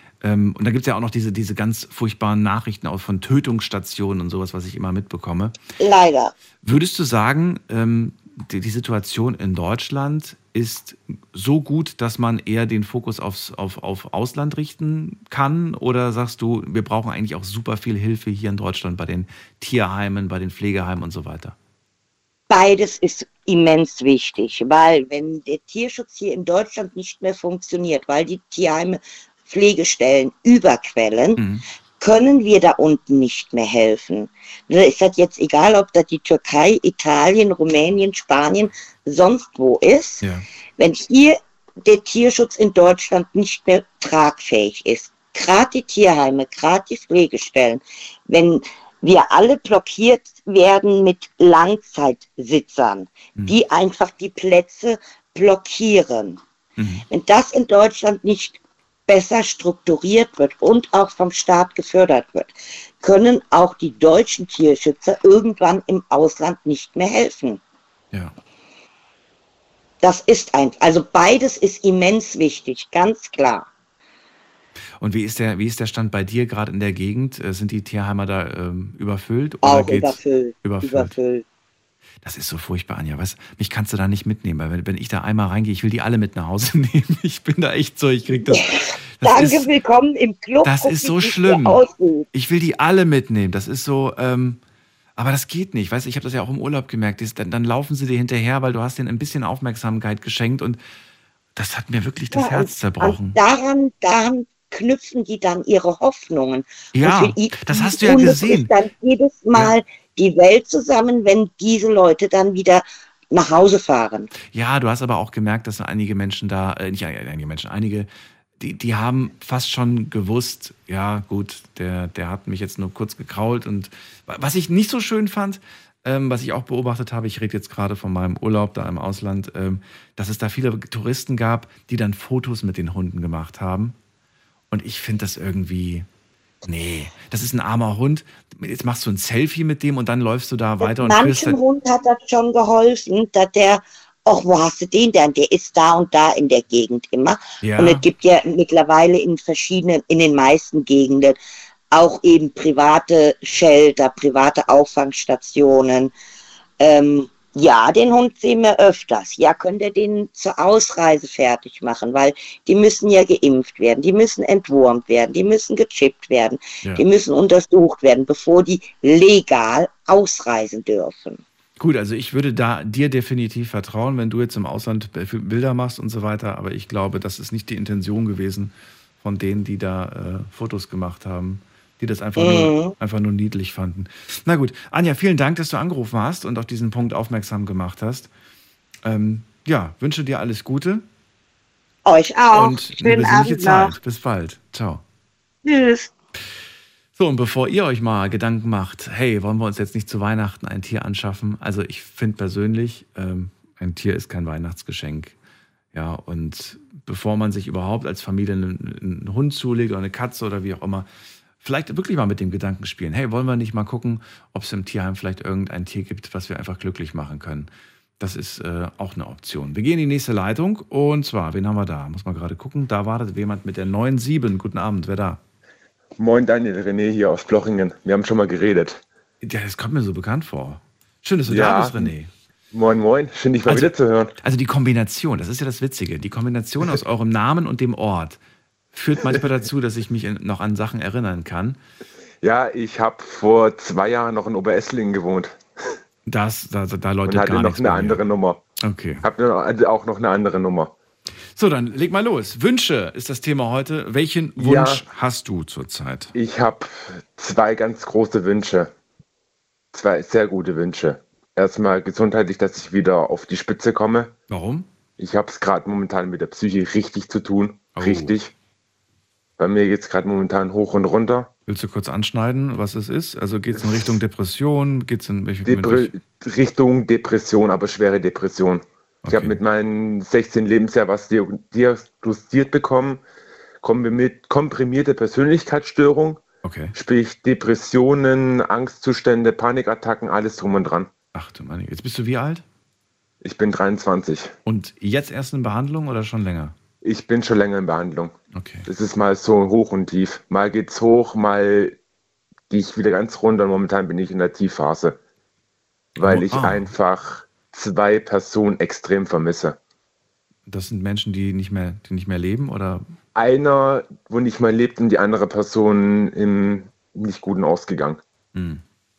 Ähm, und da gibt es ja auch noch diese, diese ganz furchtbaren Nachrichten auch von Tötungsstationen und sowas, was ich immer mitbekomme. Leider. Würdest du sagen, ähm, die, die Situation in Deutschland ist so gut, dass man eher den Fokus aufs, auf, auf Ausland richten kann? Oder sagst du, wir brauchen eigentlich auch super viel Hilfe hier in Deutschland bei den Tierheimen, bei den Pflegeheimen und so weiter? Beides ist immens wichtig, weil wenn der Tierschutz hier in Deutschland nicht mehr funktioniert, weil die Tierheime Pflegestellen überquellen, können wir da unten nicht mehr helfen. Da ist das jetzt egal, ob das die Türkei, Italien, Rumänien, Spanien, sonst wo ist. Ja. Wenn hier der Tierschutz in Deutschland nicht mehr tragfähig ist, gerade die Tierheime, gerade die Pflegestellen, wenn wir alle blockiert werden mit Langzeitsitzern, die einfach die Plätze blockieren. Wenn das in Deutschland nicht besser strukturiert wird und auch vom Staat gefördert wird, können auch die deutschen Tierschützer irgendwann im Ausland nicht mehr helfen. Ja. Das ist ein, also beides ist immens wichtig, ganz klar. Und wie ist der, wie ist der Stand bei dir gerade in der Gegend? Äh, Sind die Tierheimer da ähm, überfüllt? Auch geht's- überfüllt. Überfüllt. überfüllt. Das ist so furchtbar, Anja. Weißt, mich kannst du da nicht mitnehmen, weil wenn, wenn ich da einmal reingehe, ich will die alle mit nach Hause nehmen. Ich bin da echt so, ich krieg das. das Danke, ist, willkommen im Club. Das ist so schlimm. Ich will die alle mitnehmen. Das ist so, ähm, aber das geht nicht. Weißt du, ich habe das ja auch im Urlaub gemerkt. Das- Dann, dann laufen sie dir hinterher, weil du hast denen ein bisschen Aufmerksamkeit geschenkt und das hat mir wirklich das Ja, Herz zerbrochen. Und daran, daran knüpfen die dann ihre Hoffnungen. Ja, das hast du ja gesehen. ist dann jedes Mal die Welt zusammen, wenn diese Leute dann wieder nach Hause fahren. Ja, du hast aber auch gemerkt, dass einige Menschen da, äh, nicht einige Menschen, einige, die, die haben fast schon gewusst, ja gut, der, der hat mich jetzt nur kurz gekrault. Und wa- was ich nicht so schön fand, ähm, was ich auch beobachtet habe, ich rede jetzt gerade von meinem Urlaub da im Ausland, ähm, dass es da viele Touristen gab, die dann Fotos mit den Hunden gemacht haben. Und ich finde das irgendwie, nee, das ist ein armer Hund. Jetzt machst du ein Selfie mit dem und dann läufst du da weiter und. Manchem Hund hat das schon geholfen, dass der, ach, wo hast du den denn? Der ist da und da in der Gegend immer. Ja. Und es gibt ja mittlerweile in verschiedenen, in den meisten Gegenden auch eben private Shelter, private Auffangstationen. Ähm, ja, den Hund sehen wir öfters. Ja, könnt ihr den zur Ausreise fertig machen, weil die müssen ja geimpft werden, die müssen entwurmt werden, die müssen gechippt werden, Ja. die müssen untersucht werden, bevor die legal ausreisen dürfen. Gut, also ich würde da dir definitiv vertrauen, wenn du jetzt im Ausland Bilder machst und so weiter, aber ich glaube, das ist nicht die Intention gewesen von denen, die da äh, Fotos gemacht haben, die das einfach, nur, Mhm. einfach nur niedlich fanden. Na gut, Anja, vielen Dank, dass du angerufen hast und auf diesen Punkt aufmerksam gemacht hast. Ähm, ja, wünsche dir alles Gute Euch auch. und eine Schönen besinnliche Abend noch. Zeit. Bis bald. Ciao. Tschüss. So, und bevor ihr euch mal Gedanken macht, hey, wollen wir uns jetzt nicht zu Weihnachten ein Tier anschaffen? Also ich finde persönlich, ähm, ein Tier ist kein Weihnachtsgeschenk. Ja, und bevor man sich überhaupt als Familie einen, einen Hund zulegt oder eine Katze oder wie auch immer, vielleicht wirklich mal mit dem Gedanken spielen, hey, wollen wir nicht mal gucken, ob es im Tierheim vielleicht irgendein Tier gibt, was wir einfach glücklich machen können. Das ist äh, auch eine Option. Wir gehen in die nächste Leitung und zwar, wen haben wir da? Muss mal gerade gucken. Da wartet jemand mit der 9-7. Guten Abend, wer da? Moin Daniel, René hier aus Blochingen. Wir haben schon mal geredet. Ja, das kommt mir so bekannt vor. Schön, dass du Ja. da bist, René. Moin, moin. Schön, dich mal Also- wieder zu hören. Also die Kombination, das ist ja das Witzige, die Kombination aus eurem Namen und dem Ort führt manchmal dazu, dass ich mich noch an Sachen erinnern kann. Ja, ich habe vor zwei Jahren noch in Oberesslingen gewohnt Das, da, da und läutet hatte gar noch eine andere Nummer. Okay. Habe also auch noch eine andere Nummer. So, dann leg mal los. Wünsche ist das Thema heute. Welchen Wunsch hast du zurzeit? Ich habe zwei ganz große Wünsche. Zwei sehr gute Wünsche. Erstmal gesundheitlich, dass ich wieder auf die Spitze komme. Warum? Ich habe es gerade momentan mit der Psyche richtig zu tun. Oh. Richtig. Bei mir geht es gerade momentan hoch und runter. Willst du kurz anschneiden, was es ist? Also geht es in Richtung Depression? Geht es in welche Depre Richtung Depression, aber schwere Depression. Ich habe mit meinem 16 Lebensjahr was dia- diagnostiziert bekommen. Komprimiert- Komprimierte Persönlichkeitsstörung. Okay. Sprich Depressionen, Angstzustände, Panikattacken, alles drum und dran. Ach du Mann, jetzt bist du wie alt? Ich bin 23. Und jetzt erst in Behandlung oder schon länger? Ich bin schon länger in Behandlung. Okay. Das ist mal so hoch und tief. Mal geht's hoch, mal gehe ich wieder ganz runter. Und momentan bin ich in der Tiefphase. Weil Oh, ich ah. einfach zwei Personen extrem vermisse. Das sind Menschen, die nicht mehr, die nicht mehr leben oder? Einer, wo nicht mehr lebt und die andere Person im nicht guten ausgegangen. Hm,